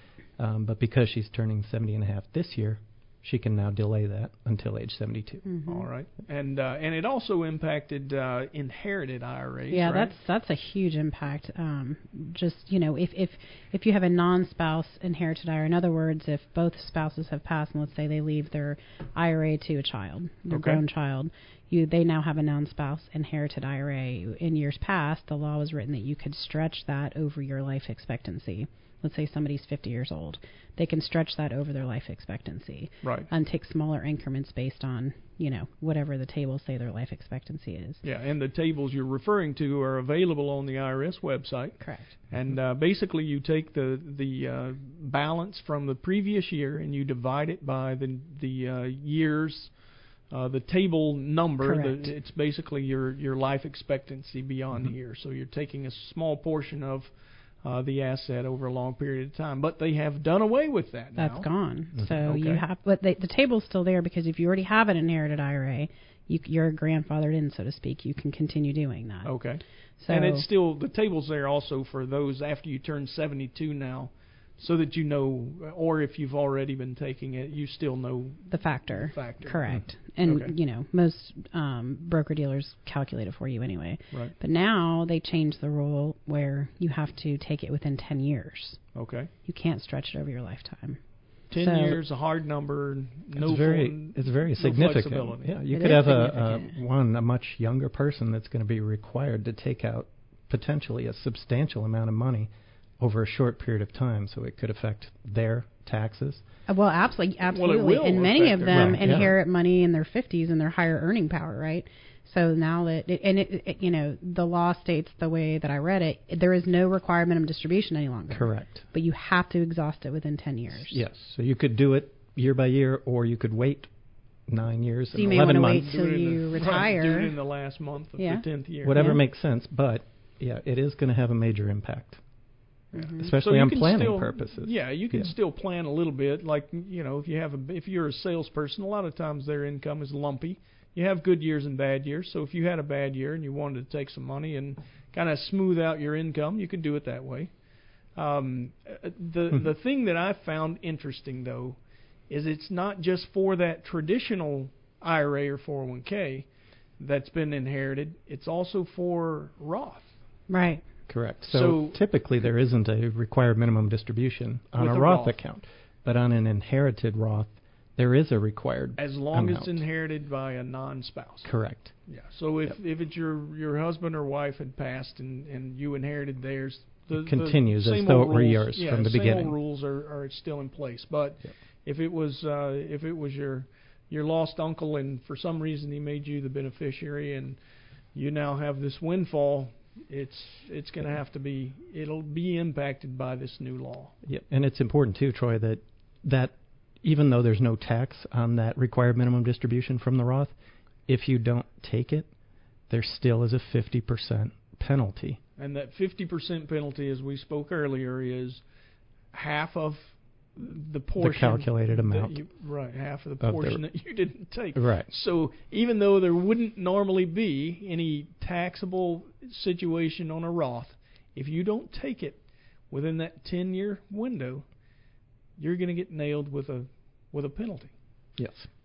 um, but because she's turning 70 and a half this year, she can now delay that until age 72. Mm-hmm. All right, and uh, and it also impacted uh, inherited IRAs. Yeah, right? that's that's a huge impact. Um, just you know, if if if you have a non-spouse inherited IRA, in other words, if both spouses have passed, and let's say they leave their IRA to a child, their Okay. grown child, you they now have a non-spouse inherited IRA. In years past, the law was written that you could stretch that over your life expectancy. Let's say somebody's 50 years old, they can stretch that over their life expectancy right. and take smaller increments based on you know whatever the tables say their life expectancy is. Yeah, and the tables you're referring to are available on the IRS website. Correct. And uh, basically, you take the the uh, balance from the previous year and you divide it by the the uh, years, uh, the table number. The, it's basically your your life expectancy beyond Mhm. here. So you're taking a small portion of uh, the asset over a long period of time. But they have done away with that now. That's gone. Mhm. So you have, but the, the table's still there because if you already have an inherited IRA, you, you're grandfathered in, so to speak. You can continue doing that. Okay. So and it's still the table's there also for those after you turn 72 now, so that you know, or if you've already been taking it, you still know the factor. the factor. Correct. And Okay. you know, most um, broker dealers calculate it for you anyway. Right. But now they changed the rule where you have to take it within 10 years. Okay. You can't stretch it over your lifetime. Ten So- years, a hard number. No it's very full- it's very no significant. flexibility. Yeah, you It could have a, a one a much younger person that's going to be required to take out potentially a substantial amount of money over a short period of time, so it could affect their taxes. Uh, Well, absolutely, absolutely. will and many of them Right, yeah. inherit money in their 50s and their higher earning power, right? So now that it, and it, it, you know, the law states the way that I read it, there is no requirement minimum distribution any longer. Correct. But you have to exhaust it within 10 years. Yes. So you could do it year by year, or you could wait nine years So you and may eleven wanna wait months. till Do it in you the, retire. Right, do it in the last month of Yeah. the tenth year. Whatever Yeah. makes sense, but yeah, it is going to have a major impact, Mhm. Especially you on planning still- purposes. Yeah, you can Yeah. still plan a little bit. Like you know, if you have a if you're a salesperson, a lot of times their income is lumpy. You have good years and bad years. So if you had a bad year and you wanted to take some money and kind of smooth out your income, you could do it that way. Um, uh, the Mhm. the thing that I found interesting though is it's not just for that traditional IRA or 401k that's been inherited. It's also for Roth. Right. Correct. So, So- typically there isn't a required minimum distribution on a a Roth, Roth. account, but on an inherited Roth, there is a required As long as amount. it's inherited by a non-spouse. Correct. Yeah. So if if it's your your husband or wife had passed and and you inherited theirs, the, It continues the as though it were yours yeah, from the same beginning. Old rules are are still in place. But if it was uh, if it was your your lost uncle and for some reason he made you the beneficiary and you now have this windfall, it's it's going to have to be it'll be impacted by this new law. Yep. And it's important too, Troy, that that even though there's no tax on that required minimum distribution from the Roth, if you don't take it, there still is a 50% penalty. And that 50% penalty, as we spoke earlier, is half of the portion. the calculated amount you- right, half of the of the- portion that you didn't take. Right. So even though there wouldn't normally be any taxable situation on a Roth, if you don't take it within that 10 year window, you're going to get nailed with a with a penalty. Yes.